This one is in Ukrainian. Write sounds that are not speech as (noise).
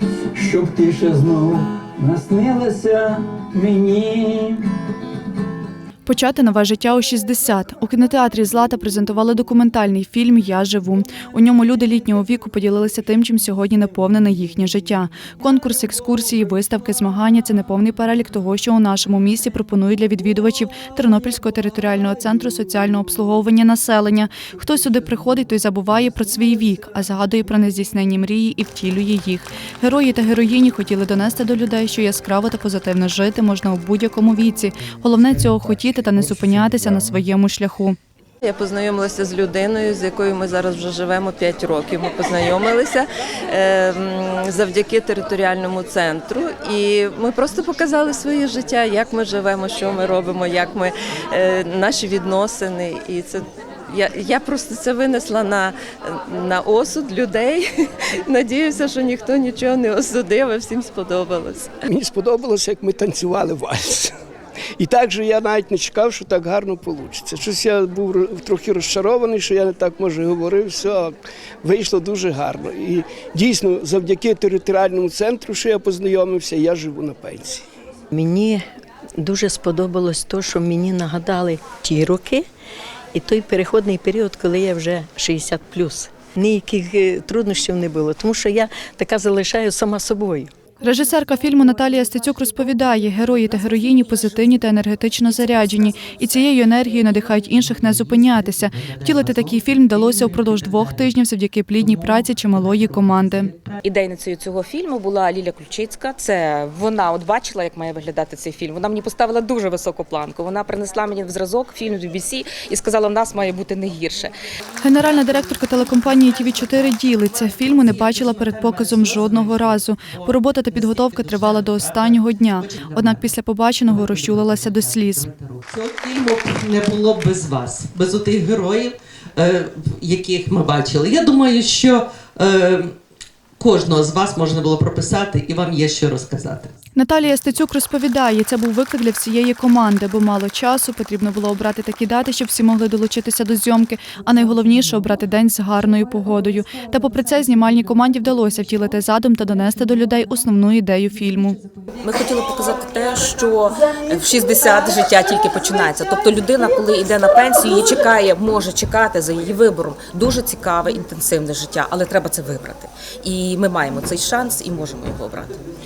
щоб ти знов наснилася мені. Почати нове життя у 60. У кінотеатрі Злата презентували документальний фільм Я живу. У ньому люди літнього віку поділилися тим, чим сьогодні наповнене їхнє життя. Конкурс, екскурсії, виставки, змагання це неповний перелік того, що у нашому місті пропонують для відвідувачів Тернопільського територіального центру соціального обслуговування населення. Хто сюди приходить, той забуває про свій вік, а згадує про нездійсненні мрії і втілює їх. Герої та героїні хотіли донести до людей, що яскраво та позитивно жити можна у будь-якому віці. Головне цього хотіти та не зупинятися на своєму шляху. Я познайомилася з людиною, з якою ми зараз вже живемо 5 років. Ми познайомилися е, завдяки територіальному центру, і ми просто показали своє життя, як ми живемо, що ми робимо, як ми е, наші відносини. І це я, я просто це винесла на, на осуд людей. (laughs) Надіюся, що ніхто нічого не осудив, а всім сподобалось. Мені сподобалося, як ми танцювали вальс. І так же я навіть не чекав, що так гарно вийде. Щось я був трохи розчарований, що я не так може говорив. Все вийшло дуже гарно. І дійсно, завдяки територіальному центру, що я познайомився, я живу на пенсії. Мені дуже сподобалось те, що мені нагадали ті роки і той переходний період, коли я вже 60 Ніяких е, труднощів не було, тому що я така залишаю сама собою. Режисерка фільму Наталія Стецюк розповідає, герої та героїні позитивні та енергетично заряджені, і цією енергією надихають інших не зупинятися. Втілити такий фільм вдалося упродовж двох тижнів завдяки плідній праці чималої команди. Ідейницею цього фільму була Ліля Ключицька. Це вона от бачила, як має виглядати цей фільм. Вона мені поставила дуже високу планку. Вона принесла мені в зразок фільм BBC і сказала, в нас має бути не гірше. Генеральна директорка телекомпанії tv 4 ділиться. Фільму не бачила перед показом жодного разу. Бо робота та підготовка тривала до останнього дня. Однак після побаченого розчулилася до сліз. Цього фільму не було б без вас, без отих героїв, е, яких ми бачили. Я думаю, що е, кожного з вас можна було прописати і вам є що розказати. Наталія Стецюк розповідає, це був виклик для всієї команди, бо мало часу, потрібно було обрати такі дати, щоб всі могли долучитися до зйомки, а найголовніше обрати день з гарною погодою. Та попри це знімальній команді вдалося втілити задум та донести до людей основну ідею фільму. Ми хотіли показати те, що в 60 життя тільки починається. Тобто людина, коли йде на пенсію, її чекає, може чекати за її вибором. Дуже цікаве, інтенсивне життя, але треба це вибрати. І ми маємо цей шанс і можемо його обрати.